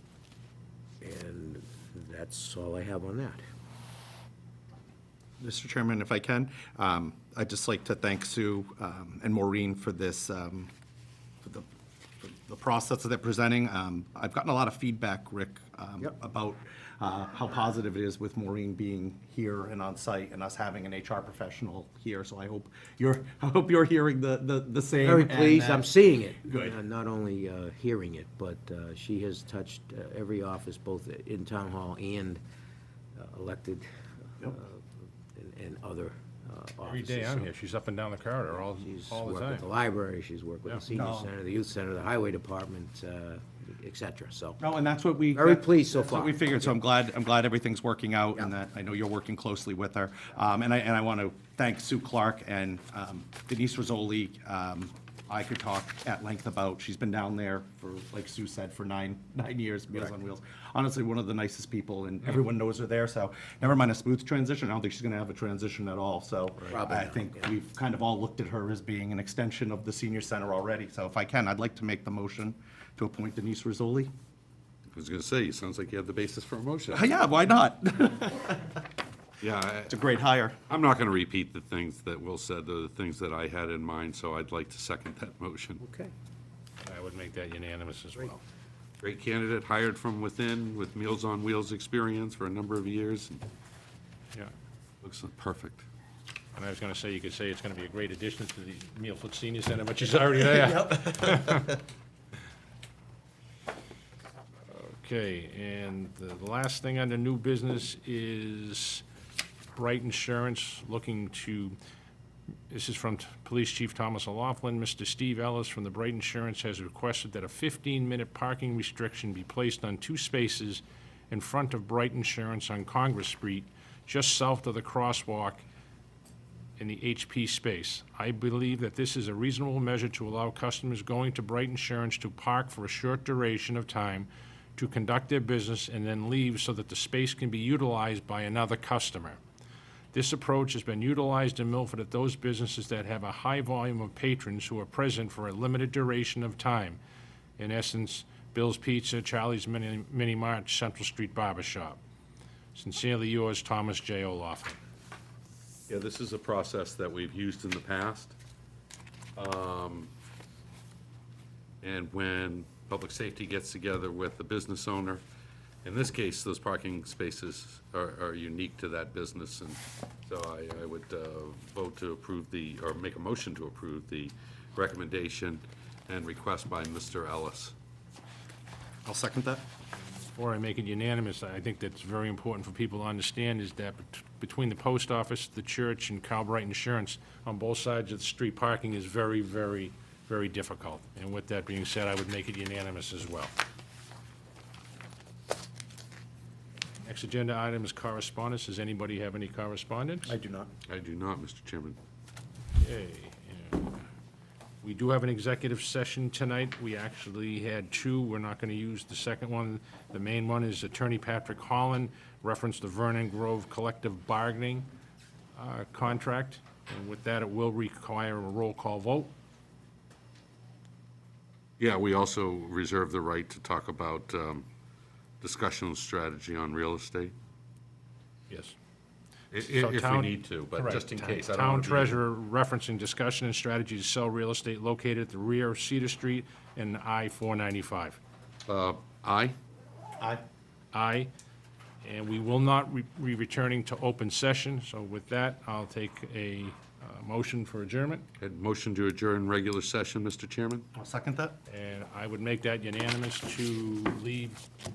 And that's all I have on that. Mr. Chairman, if I can, um, I'd just like to thank Sue um, and Maureen for this, um, for the, for the process that they're presenting. Um, I've gotten a lot of feedback, Rick, um, Yep. about uh, how positive it is with Maureen being here and on site and us having an HR professional here. So I hope you're, I hope you're hearing the, the the same. Very and uh, pleased, I'm that- seeing it. Good. Uh, Not only uh, hearing it, but uh, she has touched uh, every office, both in town hall and uh, elected uh, Yep. and- and other uh, offices. Every day I'm here, she's up and down the corridor all, She's all the worked time. with the library, she's worked with the senior Yeah. No. center, the youth center, the highway department, uh, et cetera, so. No, and that's what we. Very pleased so that's what far. we figured, so I'm glad, I'm glad everything's working out and that, I know you're working closely with her. Um, and I, and I want to thank Sue Clark and um, Denise Rosoli. Um, I could talk at length about, she's been down there for, like Sue said, for nine, nine years, Meals on Wheels. Honestly, one of the nicest people Mm-hmm. and everyone knows her there, so never mind a smooth transition. I don't think she's going to have a transition at all, so. Probably I not, think yeah. we've kind of all looked at her as being an extension of the senior center already. So if I can, I'd like to make the motion to appoint Denise Rosoli. I was gonna say, it sounds like you have the basis for a motion. Yeah, why not? Yeah, I- It's a great hire. I'm not gonna repeat the things that Will said, the things that I had in mind, so I'd like to second that motion. Okay. I would make that unanimous as well. Great candidate, hired from within, with Meals on Wheels experience for a number of years, and Yeah. looks perfect. And I was gonna say, you could say it's gonna be a great addition to the Mealfoot Senior Center, but she's already there. Okay, and the last thing under new business is Bright Insurance looking to, this is from Police Chief Thomas O'Laughlin. Mr. Steve Ellis from the Bright Insurance has requested that a 15-minute parking restriction be placed on two spaces in front of Bright Insurance on Congress Street, just south of the crosswalk in the HP space. I believe that this is a reasonable measure to allow customers going to Bright Insurance to park for a short duration of time to conduct their business and then leave so that the space can be utilized by another customer. This approach has been utilized in Milford at those businesses that have a high volume of patrons who are present for a limited duration of time. In essence, Bill's Pizza, Charlie's Mini Mini Mart, Central Street Barber Shop. Sincerely yours, Thomas J. O'Laughlin. Yeah, this is a process that we've used in the past. Um, And when public safety gets together with the business owner, in this case, those parking spaces are, are unique to that business. And so I, I would uh, vote to approve the, or make a motion to approve the recommendation and request by Mr. Ellis. I'll second that. Or I make it unanimous, I think that's very important for people to understand, is that bet- between the post office, the church, and Calbright Insurance, on both sides of the street, parking is very, very, very difficult. And with that being said, I would make it unanimous as well. Next agenda item is correspondence. Does anybody have any correspondence? do not. I do not, Mr. Chairman. Okay, and We do have an executive session tonight. We actually had two. We're not going to use the second one. The main one is Attorney Patrick Holland referenced the Vernon Grove collective bargaining uh, contract. And with that, it will require a roll call vote. Yeah, we also reserve the right to talk about um, discussion of strategy on real estate. Yes. I- i- So If we town- need to, but just in Correct. case. I don't Town wanna be- treasurer referencing discussion and strategy to sell real estate located at the rear of Cedar Street and I-495. Uh, Aye, Aye. Aye. And we will not re- be returning to open session, so with that, I'll take a uh, motion for adjournment, Had motion to adjourn regular session, Mr. Chairman? I'll second that. and I would make that unanimous to leave